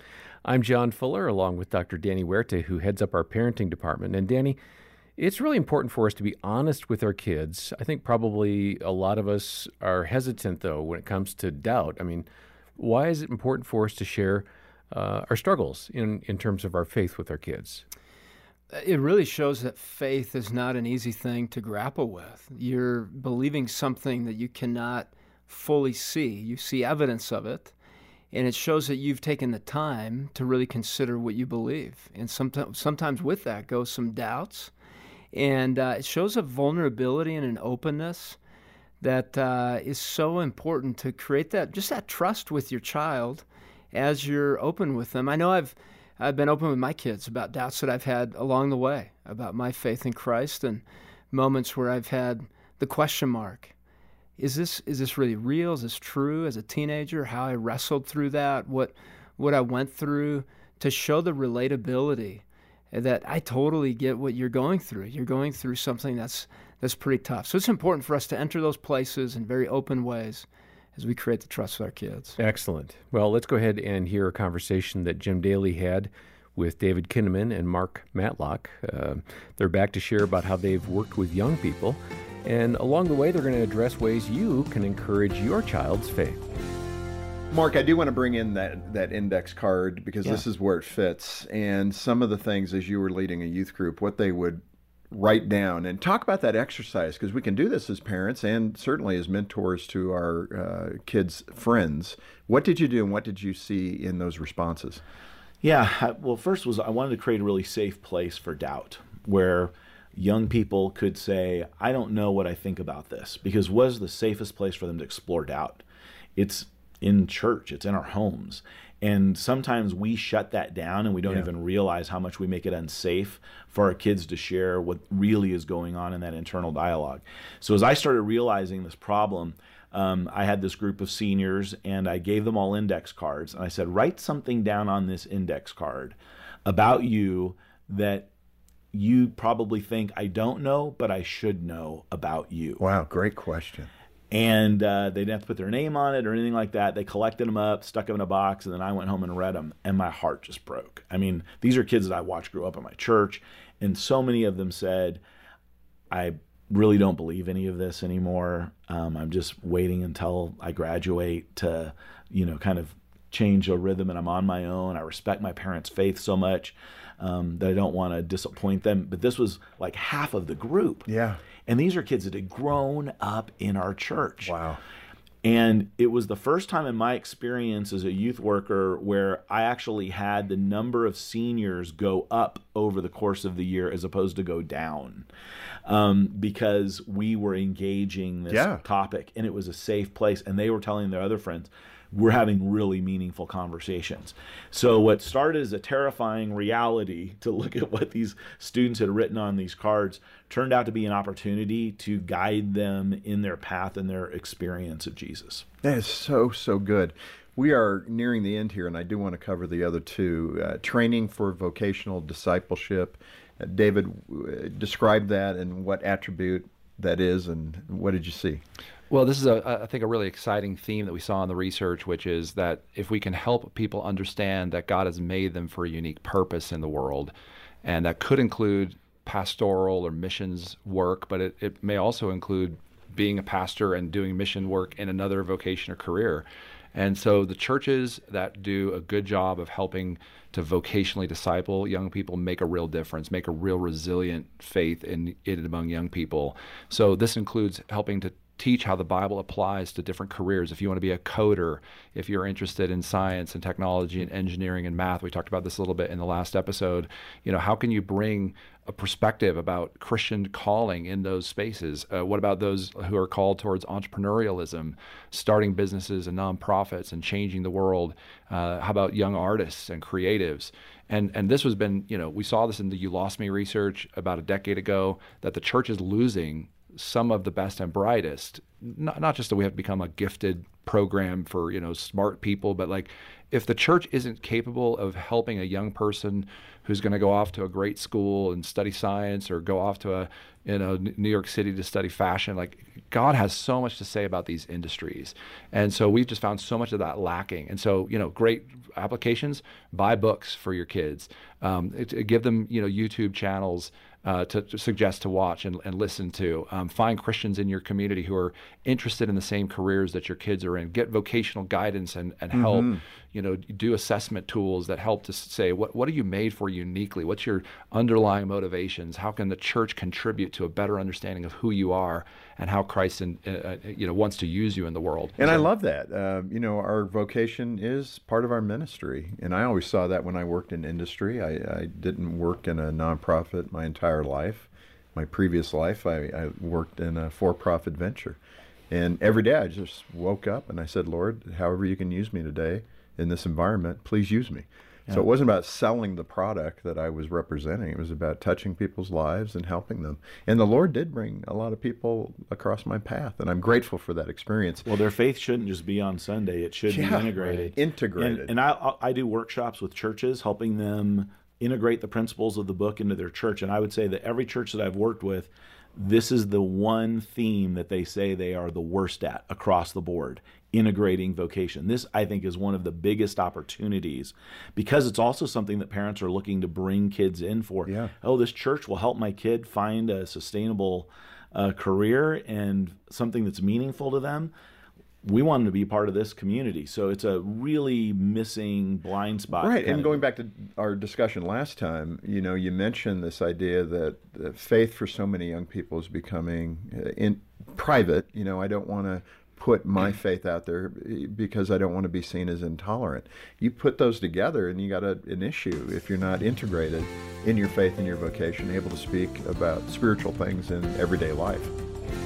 I'm John Fuller, along with Dr. Danny Huerta, who heads up our parenting department. And Danny, it's really important for us to be honest with our kids. I think probably a lot of us are hesitant, though, when it comes to doubt. I mean, why is it important for us to share uh, our struggles in, in terms of our faith with our kids? It really shows that faith is not an easy thing to grapple with. You're believing something that you cannot fully see. You see evidence of it, and it shows that you've taken the time to really consider what you believe. And sometimes, sometimes with that goes some doubts, and uh, it shows a vulnerability and an openness that uh, is so important to create that just that trust with your child as you're open with them. I know I've I've been open with my kids about doubts that I've had along the way about my faith in Christ and moments where I've had the question mark. Is this is this really real? Is this true as a teenager? How I wrestled through that, what what I went through to show the relatability that I totally get what you're going through. You're going through something that's that's pretty tough. So it's important for us to enter those places in very open ways as we create the trust with our kids. Excellent. Well, let's go ahead and hear a conversation that Jim Daly had with David Kinnaman and Mark Matlock. Uh, they're back to share about how they've worked with young people. And along the way, they're going to address ways you can encourage your child's faith. Mark, I do want to bring in that, that index card because yeah. this is where it fits. And some of the things, as you were leading a youth group, what they would write down and talk about that exercise because we can do this as parents and certainly as mentors to our uh, kids' friends. What did you do and what did you see in those responses? Yeah, well, first was I wanted to create a really safe place for doubt where young people could say, I don't know what I think about this because was the safest place for them to explore doubt. It's in church, it's in our homes. And sometimes we shut that down and we don't yeah. even realize how much we make it unsafe for our kids to share what really is going on in that internal dialogue. So as I started realizing this problem, um, I had this group of seniors and I gave them all index cards. And I said, write something down on this index card about you that you probably think I don't know, but I should know about you. Wow, great question and uh, they didn't have to put their name on it or anything like that. They collected them up, stuck them in a box, and then I went home and read them, and my heart just broke. I mean, these are kids that I watched grow up in my church, and so many of them said, "I really don't believe any of this anymore. Um, I'm just waiting until I graduate to, you know, kind of change a rhythm, and I'm on my own. I respect my parents' faith so much." Um, that I don't want to disappoint them. But this was like half of the group. Yeah. And these are kids that had grown up in our church. Wow. And it was the first time in my experience as a youth worker where I actually had the number of seniors go up over the course of the year as opposed to go down um, because we were engaging this yeah. topic and it was a safe place. And they were telling their other friends, we're having really meaningful conversations. So, what started as a terrifying reality to look at what these students had written on these cards turned out to be an opportunity to guide them in their path and their experience of Jesus. That is so, so good. We are nearing the end here, and I do want to cover the other two uh, training for vocational discipleship. Uh, David, uh, describe that and what attribute that is, and what did you see? Well, this is a I think a really exciting theme that we saw in the research, which is that if we can help people understand that God has made them for a unique purpose in the world, and that could include pastoral or missions work, but it, it may also include being a pastor and doing mission work in another vocation or career. And so the churches that do a good job of helping to vocationally disciple young people make a real difference, make a real resilient faith in it among young people. So this includes helping to teach how the Bible applies to different careers. If you want to be a coder, if you're interested in science and technology and engineering and math, we talked about this a little bit in the last episode. You know, how can you bring a perspective about Christian calling in those spaces? Uh, what about those who are called towards entrepreneurialism, starting businesses and nonprofits and changing the world? Uh, how about young artists and creatives? And and this has been, you know, we saw this in the You Lost Me research about a decade ago that the church is losing some of the best and brightest. Not, not just that we have become a gifted program for you know smart people, but like if the church isn't capable of helping a young person who's going to go off to a great school and study science or go off to a you know New York City to study fashion like God has so much to say about these industries and so we've just found so much of that lacking and so you know great applications buy books for your kids um, it give them you know YouTube channels uh, to, to, suggest to watch and, and listen to. Um, find Christians in your community who are interested in the same careers that your kids are in. Get vocational guidance and, and help. Mm-hmm. You know, do assessment tools that help to say what what are you made for uniquely? What's your underlying motivations? How can the church contribute to a better understanding of who you are and how Christ in, uh, uh you know wants to use you in the world? And so, I love that. Uh, you know, our vocation is part of our ministry, and I always saw that when I worked in industry. I, I didn't work in a nonprofit my entire life. My previous life, I, I worked in a for profit venture. And every day I just woke up and I said, Lord, however you can use me today in this environment, please use me. Yeah. So it wasn't about selling the product that I was representing. It was about touching people's lives and helping them. And the Lord did bring a lot of people across my path, and I'm grateful for that experience. Well, their faith shouldn't just be on Sunday; it should yeah, be integrated. Integrated. And, and I, I do workshops with churches, helping them integrate the principles of the book into their church. And I would say that every church that I've worked with, this is the one theme that they say they are the worst at across the board integrating vocation. This, I think, is one of the biggest opportunities because it's also something that parents are looking to bring kids in for. Yeah. Oh, this church will help my kid find a sustainable uh, career and something that's meaningful to them we want them to be part of this community. So it's a really missing blind spot. Right. And going back to our discussion last time, you know, you mentioned this idea that faith for so many young people is becoming uh, in private. You know, I don't want to put my faith out there because I don't want to be seen as intolerant. You put those together and you got a, an issue if you're not integrated in your faith and your vocation, able to speak about spiritual things in everyday life.